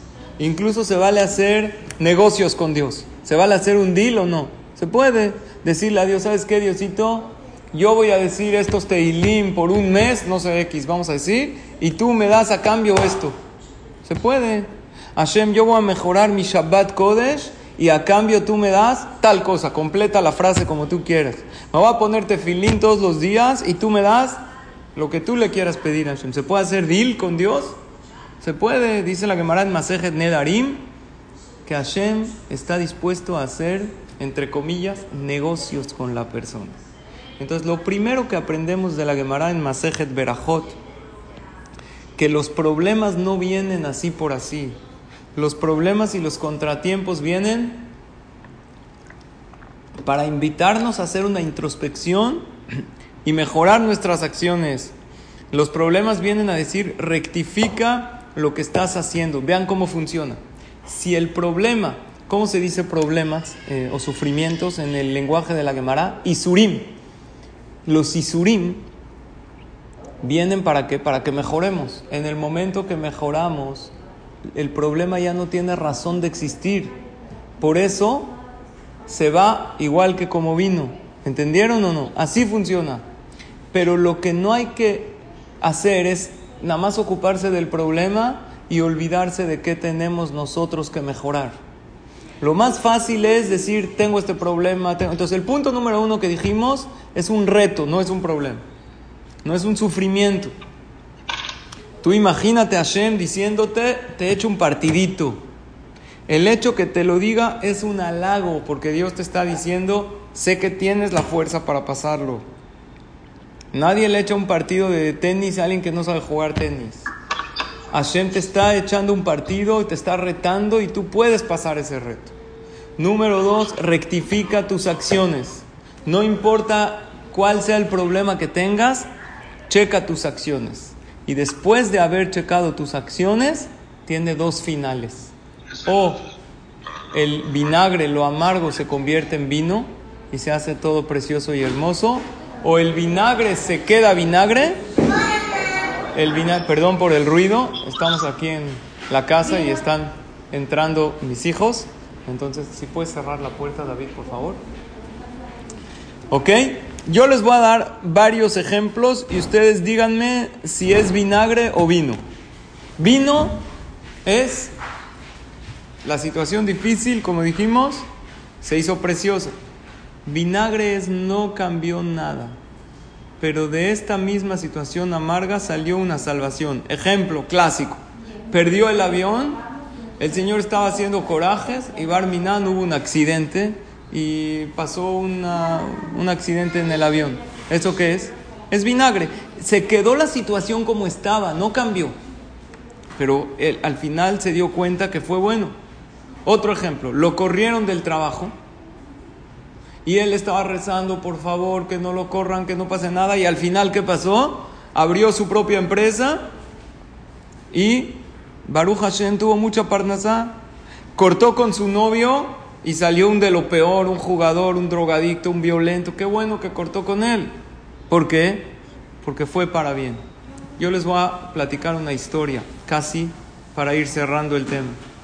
Incluso se vale hacer negocios con Dios. ¿Se vale hacer un deal o no? Se puede decirle a Dios, ¿sabes qué, Diosito? Yo voy a decir estos teilim por un mes, no sé X, vamos a decir, y tú me das a cambio esto. Se puede. Hashem, yo voy a mejorar mi Shabbat Kodesh y a cambio tú me das tal cosa, completa la frase como tú quieras. Me voy a ponerte filín todos los días y tú me das lo que tú le quieras pedir a Hashem. ¿Se puede hacer deal con Dios? Se puede, dice la Gemara en Masejet Nedarim, que Hashem está dispuesto a hacer, entre comillas, negocios con la persona. Entonces, lo primero que aprendemos de la Gemara en Masejet Berajot, que los problemas no vienen así por así los problemas y los contratiempos vienen para invitarnos a hacer una introspección y mejorar nuestras acciones. Los problemas vienen a decir, rectifica lo que estás haciendo. Vean cómo funciona. Si el problema, ¿cómo se dice problemas eh, o sufrimientos en el lenguaje de la Gemara? Isurim. Los Isurim vienen para qué? Para que mejoremos. En el momento que mejoramos, el problema ya no tiene razón de existir. Por eso se va igual que como vino. ¿Entendieron o no? Así funciona. Pero lo que no hay que hacer es nada más ocuparse del problema y olvidarse de qué tenemos nosotros que mejorar. Lo más fácil es decir, tengo este problema. Entonces, el punto número uno que dijimos es un reto, no es un problema. No es un sufrimiento. Tú imagínate a Hashem diciéndote, te he hecho un partidito. El hecho que te lo diga es un halago, porque Dios te está diciendo, sé que tienes la fuerza para pasarlo. Nadie le echa un partido de tenis a alguien que no sabe jugar tenis. Hashem te está echando un partido y te está retando y tú puedes pasar ese reto. Número dos, rectifica tus acciones. No importa cuál sea el problema que tengas, checa tus acciones y después de haber checado tus acciones, tiene dos finales. O el vinagre, lo amargo, se convierte en vino y se hace todo precioso y hermoso. O el vinagre se queda vinagre. El vinagre, perdón por el ruido, estamos aquí en la casa y están entrando mis hijos. Entonces, si puedes cerrar la puerta, David, por favor. ¿Ok? Yo les voy a dar varios ejemplos y ustedes díganme si es vinagre o vino. Vino es la situación difícil, como dijimos, se hizo preciosa. Vinagre es no cambió nada. pero de esta misma situación amarga salió una salvación. Ejemplo clásico, perdió el avión, el Señor estaba haciendo corajes y Barminan hubo un accidente y pasó un accidente en el avión. ¿Eso qué es? Es vinagre. Se quedó la situación como estaba, no cambió. Pero él, al final se dio cuenta que fue bueno. Otro ejemplo, lo corrieron del trabajo y él estaba rezando, por favor, que no lo corran, que no pase nada. Y al final, ¿qué pasó? Abrió su propia empresa y Baruch Hashem tuvo mucha parnasá. Cortó con su novio y salió un de lo peor, un jugador, un drogadicto, un violento. Qué bueno que cortó con él. ¿Por qué? Porque fue para bien. Yo les voy a platicar una historia, casi para ir cerrando el tema.